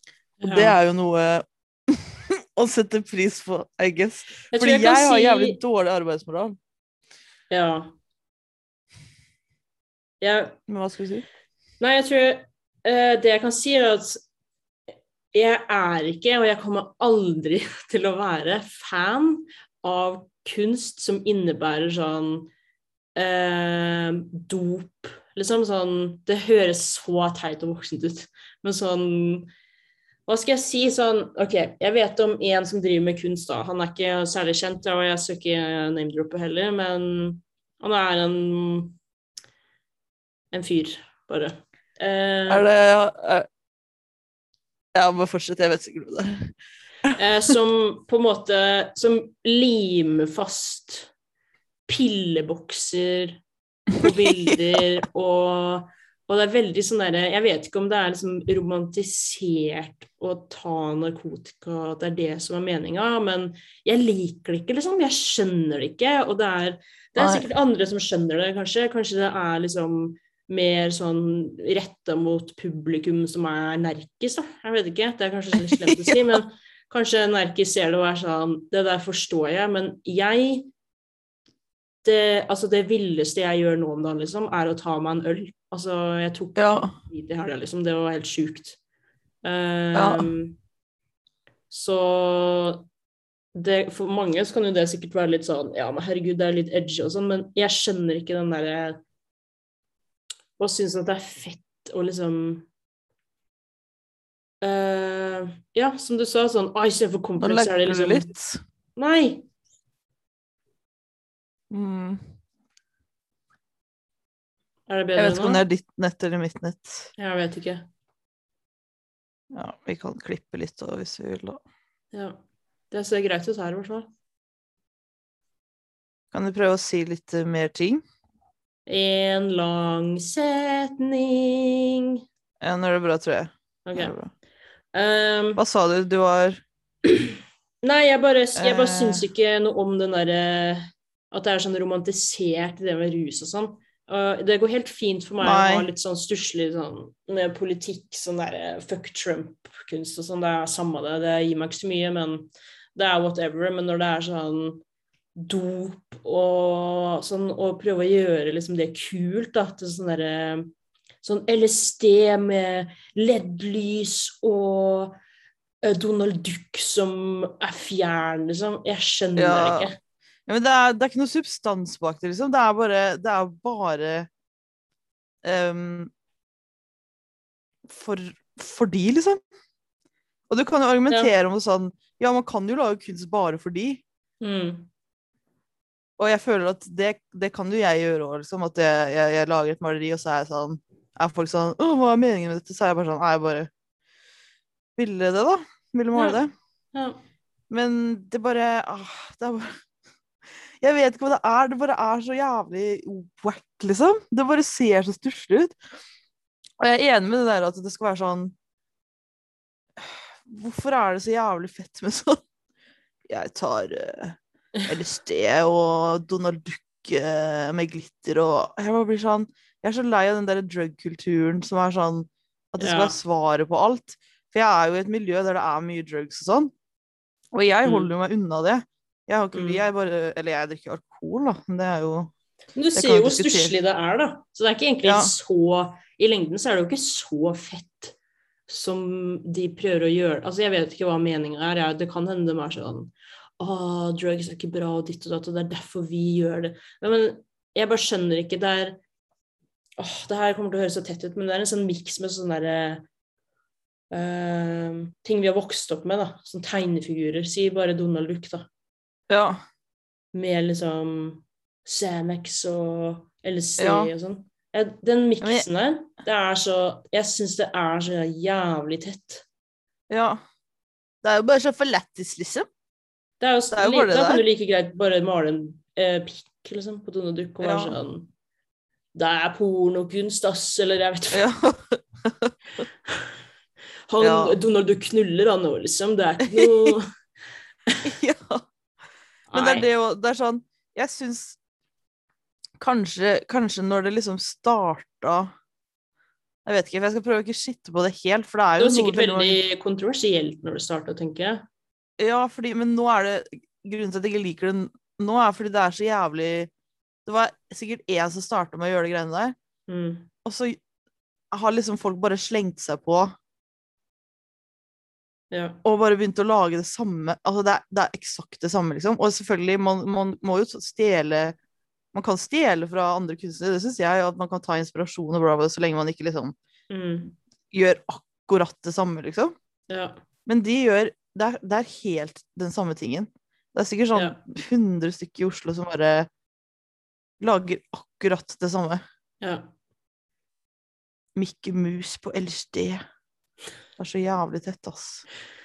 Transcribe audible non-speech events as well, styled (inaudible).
Og Ja. det er jo noe (laughs) å sette pris på, I guess. Jeg tror Fordi jeg jeg, kan har si jævlig dårlig arbeidsmoral. Ja. Jeg, Men hva skal vi si? nei, jeg tror eh, Det jeg kan si, er at (laughs) jeg er ikke, og jeg kommer aldri til å være, fan av kunst som innebærer sånn eh, dop. Liksom sånn Det høres så teit og voksent ut, men sånn hva skal jeg si sånn OK, jeg vet om en som driver med kunst, da. Han er ikke særlig kjent, og jeg skal ikke name-droppe heller, men han er en en fyr, bare. Eh, Er det er... Ja, bare fortsett. Jeg vet sikkert hva det er. eh, som på en måte Som limer fast pillebokser på bilder og og det er veldig sånn derre Jeg vet ikke om det er liksom romantisert å ta narkotika, at det er det som er meninga, men jeg liker det ikke, liksom. Jeg skjønner det ikke. Og det er, det er Nei. sikkert andre som skjønner det, kanskje. Kanskje det er liksom mer sånn retta mot publikum som er nerkis, da. Jeg vet ikke. Det er kanskje så slemt å si, men kanskje nerkis ser det og er sånn Det der forstår jeg, men jeg det, altså det villeste jeg gjør nå om dagen, liksom, er å ta meg en øl. Altså, jeg tok Ja. dit i helga, liksom. Det var helt sjukt. Ehm, Ja. Så det, For mange så kan jo det sikkert være litt sånn Ja, men herregud, det er litt edgy og sånn, men jeg skjønner ikke den derre Og syns at det er fett å liksom eh, Ja, som du sa, sånn Ai, se for Nå kompleks er det legger du liksom litt. Nei! Mm. Er det Jeg bedre vet ikke om nå? det er ditt nett eller mitt nett. Jeg vet ikke. Ja, vi kan klippe litt da, hvis vi vil. da. Ja. Det ser greit ut her, i hvert fall. Kan du prøve å si litt eh, mer ting? En lang setning Ja, nå er det bra, tror jeg. Nå Ok. er det bra. Ehm, Hva sa du? Du var nei, jeg bare, jeg bare Eh. syns ikke noe om den derre At det er sånn romantisert, det med rus og sånn. Og det går helt fint for meg Nei. å ha litt sånn stusslig sånn med politikk, sånn derre fuck Trump-kunst og sånn. Det er samme det, det gir meg ikke så mye, men det er whatever. Men når det er sånn dop og sånn, og prøve å gjøre liksom det kult, da, til sånn derre Sånn LSD med LED-lys og eh, Donald Duck som er fjern, liksom. Jeg skjønner det Ja. ikke. ja, men det, er, det er ikke noe substans bak det, liksom. Det er bare, det er bare ehm, for, fordi, liksom. Og du kan jo argumentere om det sånn Ja, man kan jo lage kunst bare fordi. Mm. Og jeg føler at det, det kan jo jeg gjøre òg, liksom. At jeg, jeg, jeg lager et maleri, og så er jeg sånn Er folk sånn Å, hva er meningen med dette? Så er jeg bare sånn Nei, jeg bare ville det, da. Ville male Ja. det. Ja. Men det bare ah, Det er bare Jeg vet ikke hva det er. Det bare er så jævlig wack, liksom. Det bare ser så stusslig ut. Og jeg er enig med det der at det skal være sånn Hvorfor er det så jævlig fett med sånn Jeg tar eh, LSD og Donald Duck eh, med glitter og Jeg bare blir sånn Jeg er så lei av den der drug-kulturen som er sånn at det skal Ja. være svaret på alt. For jeg er jo i et miljø der det er mye drugs og sånn. Og jeg Mm. holder jo meg unna det. Jeg har ikke, Mm. jeg bare, eller jeg drikker alkohol, da, men det er jo Men du Det ser kan jo vi hvor diskutere. stusslig det er, da. Så det er ikke egentlig Ja. så I lengden så er det jo ikke så fett som de prøver å gjøre Altså, jeg vet ikke hva meninga er. Jeg- Det kan hende de er sånn Å, drugs er ikke bra, og ditt og datt, og det er derfor vi gjør det. Men, men jeg bare skjønner ikke Det er Åh, det her kommer til å høres så tett ut, men det er en sånn miks med sånn derre eh, ting vi har vokst opp med, da. Sånn tegnefigurer. Si bare Donald Duck, da Ja. med liksom Xanax og LSD Ja. og sånn. Jeg- Den men jeg- miksen der, det er så Jeg syns det er så jævlig tett. ja. Det er jo bare så for lættis, liksom. Det er jo, er jo li- bare det da kan der. du like greit bare male en eh, pikk liksom, på Donald Duck og være Ja. sånn Det er pornokunst, ass, eller jeg vet ikke. (laughs) Ja. (laughs) Han, Ja. Donald Duck knuller, han òg, liksom. Det er (laughs) ikke noe ja. Men det er det jo Det er sånn Jeg syns kanskje, kanskje når det liksom starta Jeg vet ikke, for jeg skal prøve å ikke skitte på det helt, for det er Det jo var sikkert noe veldig mange- veldig kontroversielt når det starta, tenker jeg. Ja, fordi, men nå er det Grunnen til at jeg ikke liker det nå, er fordi det er så jævlig Det var sikkert én som starta med å gjøre de greiene der. Mm. Og så har liksom folk bare slengt seg på Ja. og bare begynte å lage det samme. Altså det er, det er eksakt det samme, liksom. Og selvfølgelig, man, man må jo stjele Man kan stjele fra andre kunstnere, det syns jeg, at man kan ta inspirasjon og bla, bla, så lenge man ikke liksom Mm. gjør akkurat det samme, liksom. ja. Men de gjør Det er, det er helt den samme tingen. Det er sikkert sånn Ja. 100 stykker i Oslo som bare lager akkurat det samme. ja. Mikke Mus på LSD. Det er så jævlig tett, ass.